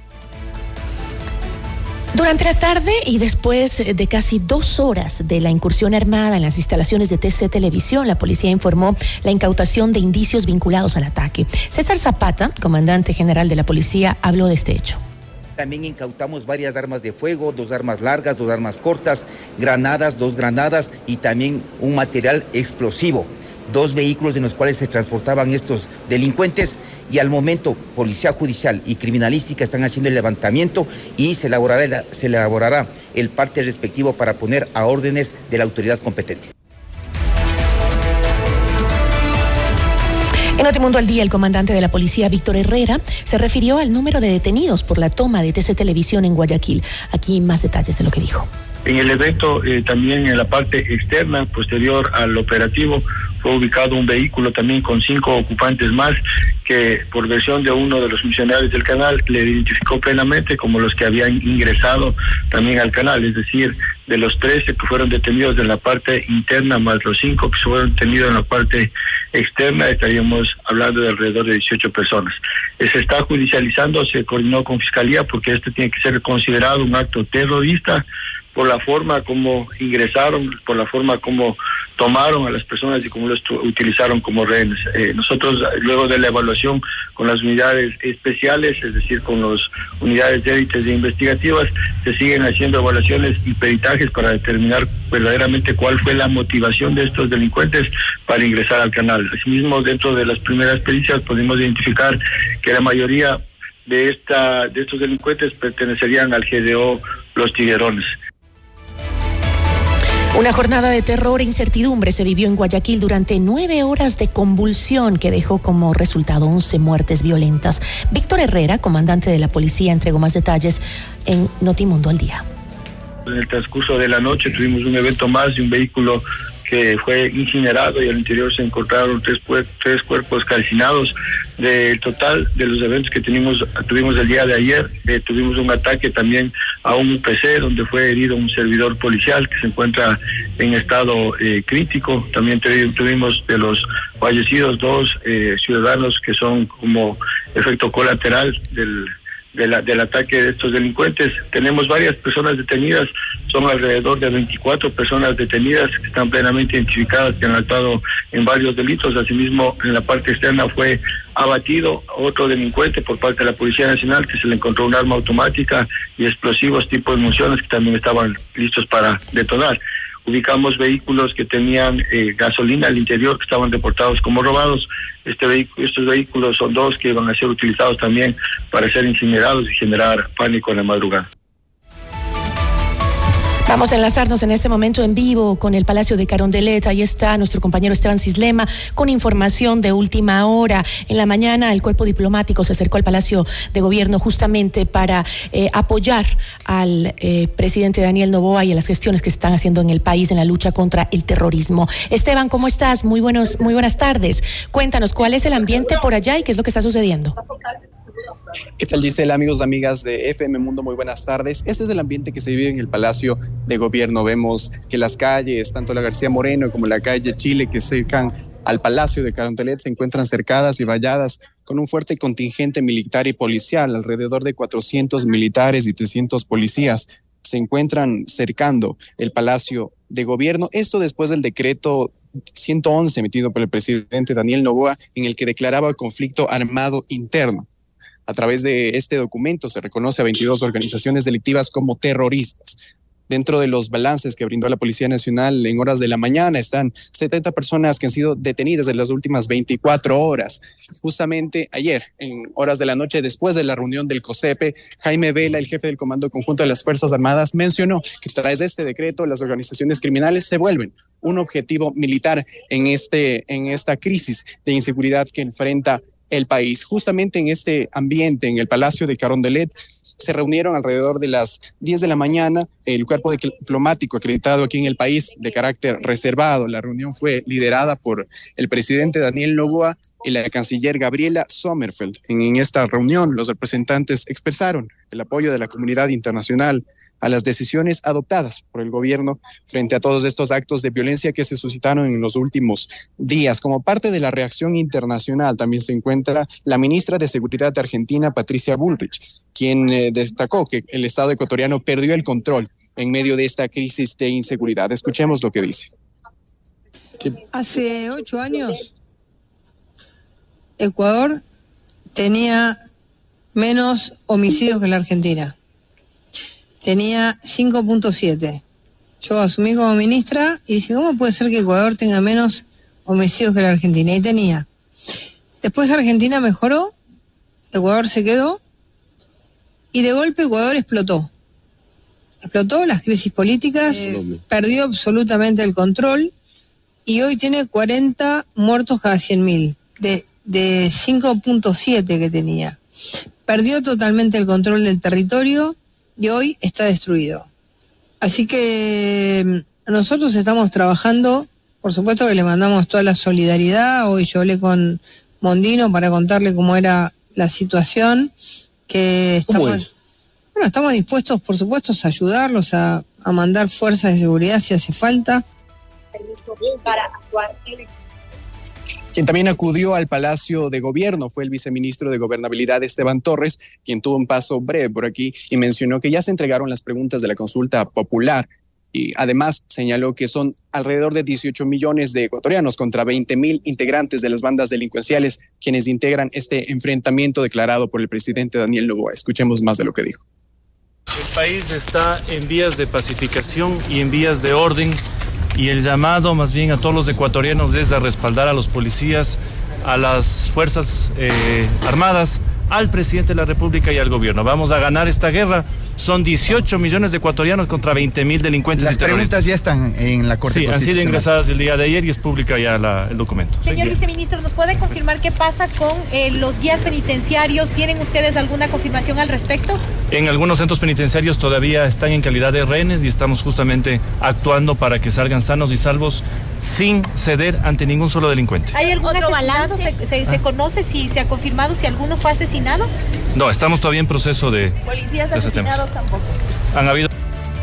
Durante la tarde y después de casi dos horas de la incursión armada en las instalaciones de TC Televisión, la policía informó la incautación de indicios vinculados al ataque. César Zapata, comandante general de la policía, habló de este hecho. También incautamos varias armas de fuego, dos armas largas, dos armas cortas, granadas, dos granadas y también un material explosivo dos vehículos en los cuales se transportaban estos delincuentes y al momento Policía Judicial y Criminalística están haciendo el levantamiento y se elaborará, se elaborará el parte respectivo para poner a órdenes de la autoridad competente. En Notimundo al Día, el comandante de la policía, Víctor Herrera, se refirió al número de detenidos por la toma de TC Televisión en Guayaquil. Aquí más detalles de lo que dijo. En el evento, eh, también en la parte externa, posterior al operativo, fue ubicado un vehículo también con cinco ocupantes más que por versión de uno de los funcionarios del canal le identificó plenamente como los que habían ingresado también al canal, es decir, de los 13 que fueron detenidos en la parte interna más los cinco que fueron detenidos en la parte externa, estaríamos hablando de alrededor de 18 personas. Se está judicializando, se coordinó con Fiscalía porque esto tiene que ser considerado un acto terrorista por la forma como ingresaron, por la forma como tomaron a las personas y cómo los utilizaron como rehenes. Eh, nosotros, luego de la evaluación con las unidades especiales, es decir, con las unidades de élites e investigativas, se siguen haciendo evaluaciones y peritajes para determinar verdaderamente cuál fue la motivación de estos delincuentes para ingresar al canal. Asimismo, dentro de las primeras pericias pudimos identificar que la mayoría de, esta, de estos delincuentes pertenecerían al GDO Los Tiguerones. Una jornada de terror e incertidumbre se vivió en Guayaquil durante nueve horas de convulsión que dejó como resultado once muertes violentas. Víctor Herrera, comandante de la policía, entregó más detalles en Notimundo al día. En el transcurso de la noche tuvimos un evento más de un vehículo que fue incinerado y al interior se encontraron tres, tres cuerpos calcinados. Del total de los eventos que tuvimos, tuvimos el día de ayer, eh, tuvimos un ataque también a un UPC donde fue herido un servidor policial que se encuentra en estado eh, crítico. También tuvimos de los fallecidos dos eh, ciudadanos que son como efecto colateral del del ataque de estos delincuentes. Tenemos varias personas detenidas, son alrededor de 24 personas detenidas que están plenamente identificadas, que han actuado en varios delitos. Asimismo, en la parte externa fue abatido otro delincuente por parte de la Policía Nacional que se le encontró un arma automática y explosivos tipo de municiones que también estaban listos para detonar ubicamos vehículos que tenían eh, gasolina al interior que estaban deportados como robados. Este estos vehículos son dos que van a ser utilizados también para ser incinerados y generar pánico en la madrugada. Vamos a enlazarnos en este momento en vivo con el Palacio de Carondelet. Ahí está nuestro compañero Esteban Cislema con información de última hora. En la mañana el cuerpo diplomático se acercó al Palacio de Gobierno justamente para eh, apoyar al eh, presidente Daniel Novoa y a las gestiones que se están haciendo en el país en la lucha contra el terrorismo. Esteban, ¿cómo estás? Muy, buenos, muy buenas tardes. Cuéntanos cuál es el ambiente por allá y qué es lo que está sucediendo. ¿Qué tal Gisela, amigos y amigas de FM Mundo? Muy buenas tardes. Este es el ambiente que se vive en el Palacio de Gobierno. Vemos que las calles, tanto la García Moreno como la calle Chile, que cercan al Palacio de Carondelet, se encuentran cercadas y valladas con un fuerte contingente militar y policial. Alrededor de 400 militares y 300 policías se encuentran cercando el Palacio de Gobierno. Esto después del decreto 111 emitido por el presidente Daniel Novoa, en el que declaraba conflicto armado interno. A través de este documento se reconoce a 22 organizaciones delictivas como terroristas. Dentro de los balances que brindó la Policía Nacional en horas de la mañana están 70 personas que han sido detenidas en las últimas 24 horas. Justamente ayer, en horas de la noche, después de la reunión del COSEPE, Jaime Vela, el jefe del Comando Conjunto de las Fuerzas Armadas, mencionó que tras este decreto las organizaciones criminales se vuelven un objetivo militar en, este, en esta crisis de inseguridad que enfrenta el país. Justamente en este ambiente, en el Palacio de Carondelet, se reunieron alrededor de las 10 de la mañana el cuerpo diplomático acreditado aquí en el país de carácter reservado. La reunión fue liderada por el presidente Daniel Novoa y la canciller Gabriela Sommerfeld. En esta reunión, los representantes expresaron el apoyo de la comunidad internacional a las decisiones adoptadas por el gobierno frente a todos estos actos de violencia que se suscitaron en los últimos días. Como parte de la reacción internacional también se encuentra la ministra de Seguridad de Argentina, Patricia Bullrich, quien eh, destacó que el Estado ecuatoriano perdió el control en medio de esta crisis de inseguridad. Escuchemos lo que dice. Hace ocho años, Ecuador tenía menos homicidios que la Argentina tenía 5.7. Yo asumí como ministra y dije, ¿cómo puede ser que Ecuador tenga menos homicidios que la Argentina? Y tenía. Después Argentina mejoró, Ecuador se quedó y de golpe Ecuador explotó. Explotó las crisis políticas, perdió absolutamente el control y hoy tiene 40 muertos cada 100.000, de, de 5.7 que tenía. Perdió totalmente el control del territorio y hoy está destruido. Así que mm, nosotros estamos trabajando, por supuesto que le mandamos toda la solidaridad, hoy yo hablé con Mondino para contarle cómo era la situación, que estamos, bueno, estamos dispuestos, por supuesto, a ayudarlos, a, a mandar fuerzas de seguridad si hace falta. Para actuar quien también acudió al Palacio de Gobierno fue el viceministro de Gobernabilidad Esteban Torres, quien tuvo un paso breve por aquí y mencionó que ya se entregaron las preguntas de la consulta popular y además señaló que son alrededor de 18 millones de ecuatorianos contra 20 mil integrantes de las bandas delincuenciales quienes integran este enfrentamiento declarado por el presidente Daniel Novoa. Escuchemos más de lo que dijo. El país está en vías de pacificación y en vías de orden y el llamado más bien a todos los ecuatorianos es a respaldar a los policías, a las Fuerzas eh, Armadas, al presidente de la República y al gobierno. Vamos a ganar esta guerra son 18 millones de ecuatorianos contra 20 mil delincuentes Las y preguntas ya están en la Corte Sí, han sido ingresadas el día de ayer y es pública ya la- el documento. Señor viceministro, ¿nos puede confirmar qué pasa con eh, los guías penitenciarios? ¿Tienen ustedes alguna confirmación al respecto? En algunos centros penitenciarios todavía están en calidad de rehenes y estamos justamente actuando para que salgan sanos y salvos sin ceder ante ningún solo delincuente. ¿Hay algún ¿Otro asesinado? ¿Se, se- se conoce si se ha confirmado si alguno fue asesinado? No, estamos todavía en proceso de... Policías de tampoco. Han habido...